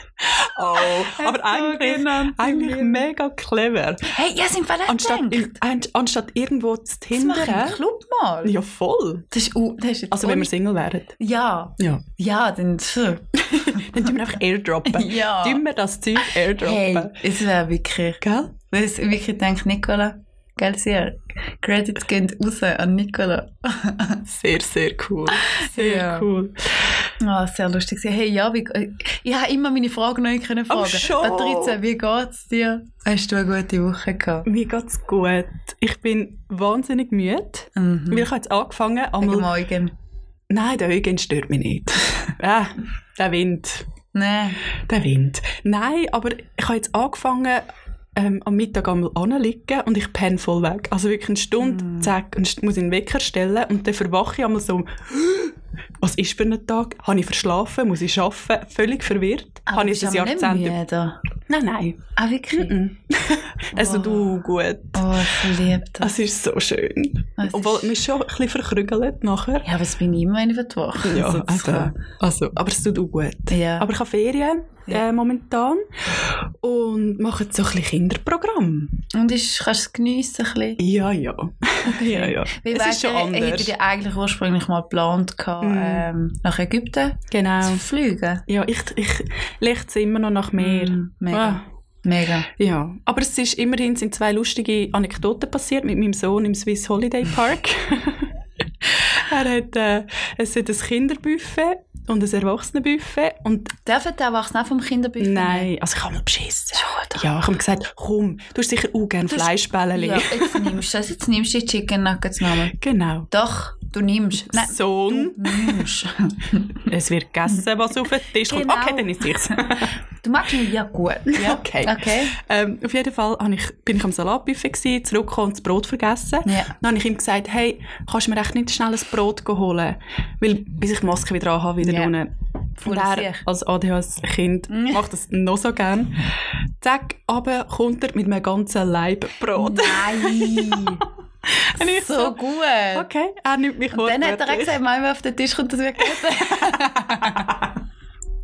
Oh, aber so eigentlich, genannt, eigentlich wir. mega clever. Hey, ja, sind wir nicht Anstatt, gedacht. an- anstatt irgendwo zu Das machen wir im tindern. Club mal. Ja, voll. Das ist, uh, das ist jetzt Also, wenn wir un- Single wären. Ja, Ja. ja, dann... pff, Dann tun wir einfach airdroppen. Ja. Tun wir das Zeug Hey, airdroppen. es wäre wirklich... Gell? Das wirklich denkt Nicola. Gell, sehr. Credits gehen raus an Nicola. Sehr, sehr cool. Sehr Ja. cool. Ah, sehr lustig. gewesen. Hey, ja, wie, äh, ich habe immer meine Frage neu können fragen. schon? Patricia, wie geht's dir? Hast du eine gute Woche gehabt? Mir geht's gut. Ich bin wahnsinnig müde. Mhm. Weil ich habe jetzt angefangen, Guten einmal... Morgen. Nein, der Eugen stört mich nicht. ah, der Wind. Nein. Der Wind. Nein, aber ich habe jetzt angefangen, ähm, am Mittag einmal anliegen und ich penne voll weg. Also wirklich eine Stunde, Hm. zack, und st- muss ich einen Wecker stellen und dann verwache ich einmal so, um, was ist für ein Tag? Habe ich verschlafen? Muss ich arbeiten? Völlig verwirrt. Aber habe du ich bist das aber Jahrzehnt... nicht müde. Nein, nein. Ah, wirklich? Mhm. Also Wow. du, gut. Oh, ich liebe das. Es ist so schön. Es ist- Obwohl, mich schon ein bisschen verkrügelt nachher. Ja, aber es bin ich immer, wenn ich verwache. Ja, Also, das also, kann- also, aber es tut auch gut. Ja. Aber ich habe Ferien Ja. äh, momentan und mache jetzt so ein bisschen Kinderprogramm. Und ist, kannst du es geniessen ein bisschen? Ja, ja. ja, ja. Weil es weißt ist schon du, Ich hätte anders. ja eigentlich ursprünglich mal geplant, gehabt, Mhm. ähm, nach Ägypten Genau. zu fliegen. Ja, ich, ich lechze immer noch nach mehr. Mhm, Mega. Ah, Mega. ja, aber es ist immerhin sind zwei lustige Anekdoten passiert mit meinem Sohn im Swiss Holiday Park. er hat, äh, es hat ein Kinderbuffet und ein Erwachsenenbuffet und Dürfen die Erwachsenen auch vom Kinderbuffet? Nein, also ich habe mal beschissen. Schon Ja, ich habe gesagt, komm, du hast sicher auch gerne Du hast- Fleischbällchen. Ja, jetzt nimmst du das. Jetzt nimmst du die Chicken Nuggets nochmal. Genau. Doch, du nimmst. Nein, du Sohn, nimmst. es wird gegessen, was auf den Tisch kommt. Genau. Okay, dann ist es. Du magst mich ja gut. Ja. Okay. Okay. ähm, auf jeden Fall habe ich, bin ich am Salatbuffet, gewesen, zurückgekommen und das Brot vergessen. Ja. Dann habe ich ihm gesagt, hey, kannst du mir echt nicht schnell ein Brot holen? Weil, bis ich die Maske wieder anhabe, wieder Ja. unten. Voll Und er, sicher. als ADHS-Kind, Mhm. macht das noch so gern. Zack, runter kommt er mit einem ganzen Leib Brot. Nein. Und ich so, so, gut. Okay, er nimmt mich Und dann hat er auch wortwörtlich. gesagt, Mama auf den Tisch kommt das wirklich gut.